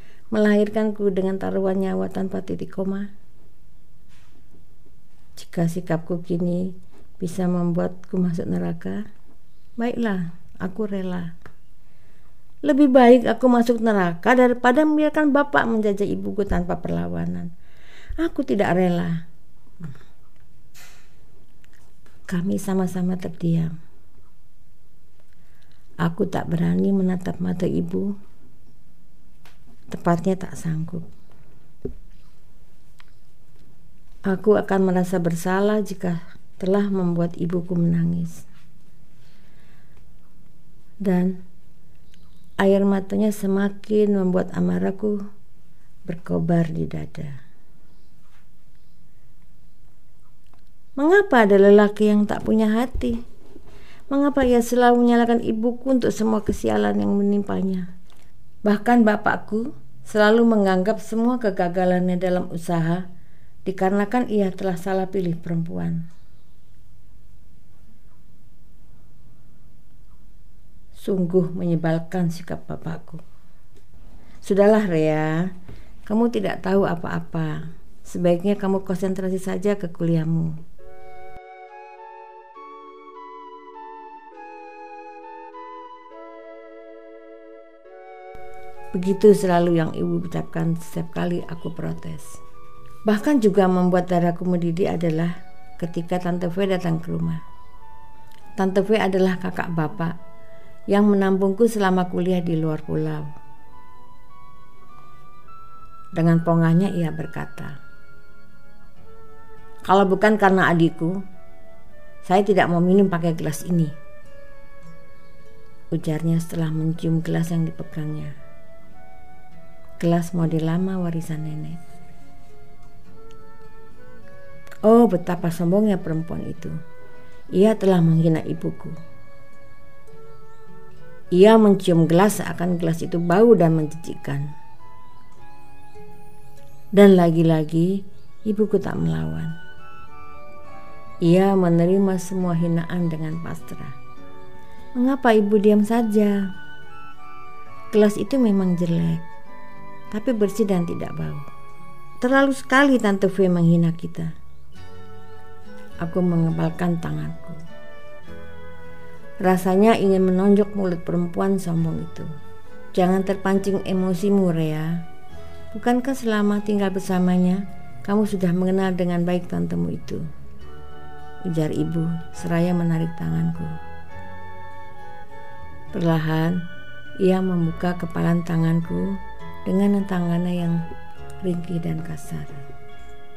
melahirkanku dengan taruhan nyawa tanpa titik koma. Jika sikapku kini bisa membuatku masuk neraka, baiklah, aku rela. Lebih baik aku masuk neraka daripada membiarkan bapak menjajah ibuku tanpa perlawanan. Aku tidak rela. Kami sama-sama terdiam. Aku tak berani menatap mata ibu. Tepatnya tak sanggup. Aku akan merasa bersalah jika telah membuat ibuku menangis. Dan Air matanya semakin membuat amarahku berkobar di dada. Mengapa ada lelaki yang tak punya hati? Mengapa ia selalu menyalahkan ibuku untuk semua kesialan yang menimpanya? Bahkan bapakku selalu menganggap semua kegagalannya dalam usaha dikarenakan ia telah salah pilih perempuan. Sungguh menyebalkan sikap bapakku. Sudahlah Rea, kamu tidak tahu apa-apa. Sebaiknya kamu konsentrasi saja ke kuliahmu. Begitu selalu yang ibu ucapkan setiap kali aku protes. Bahkan juga membuat darahku mendidih adalah ketika Tante V datang ke rumah. Tante V adalah kakak bapak yang menampungku selama kuliah di luar pulau. Dengan pongahnya ia berkata, "Kalau bukan karena adikku, saya tidak mau minum pakai gelas ini." Ujarnya setelah mencium gelas yang dipegangnya. Gelas model lama warisan nenek. Oh, betapa sombongnya perempuan itu. Ia telah menghina ibuku. Ia mencium gelas seakan gelas itu bau dan menjijikkan. Dan lagi-lagi ibuku tak melawan. Ia menerima semua hinaan dengan pasrah. Mengapa ibu diam saja? Gelas itu memang jelek, tapi bersih dan tidak bau. Terlalu sekali Tante V menghina kita. Aku mengebalkan tanganku. Rasanya ingin menonjok mulut perempuan sombong itu. Jangan terpancing emosimu, Rea. Bukankah selama tinggal bersamanya, kamu sudah mengenal dengan baik tantemu itu? Ujar ibu, seraya menarik tanganku. Perlahan, ia membuka kepalan tanganku dengan tangannya yang ringkih dan kasar.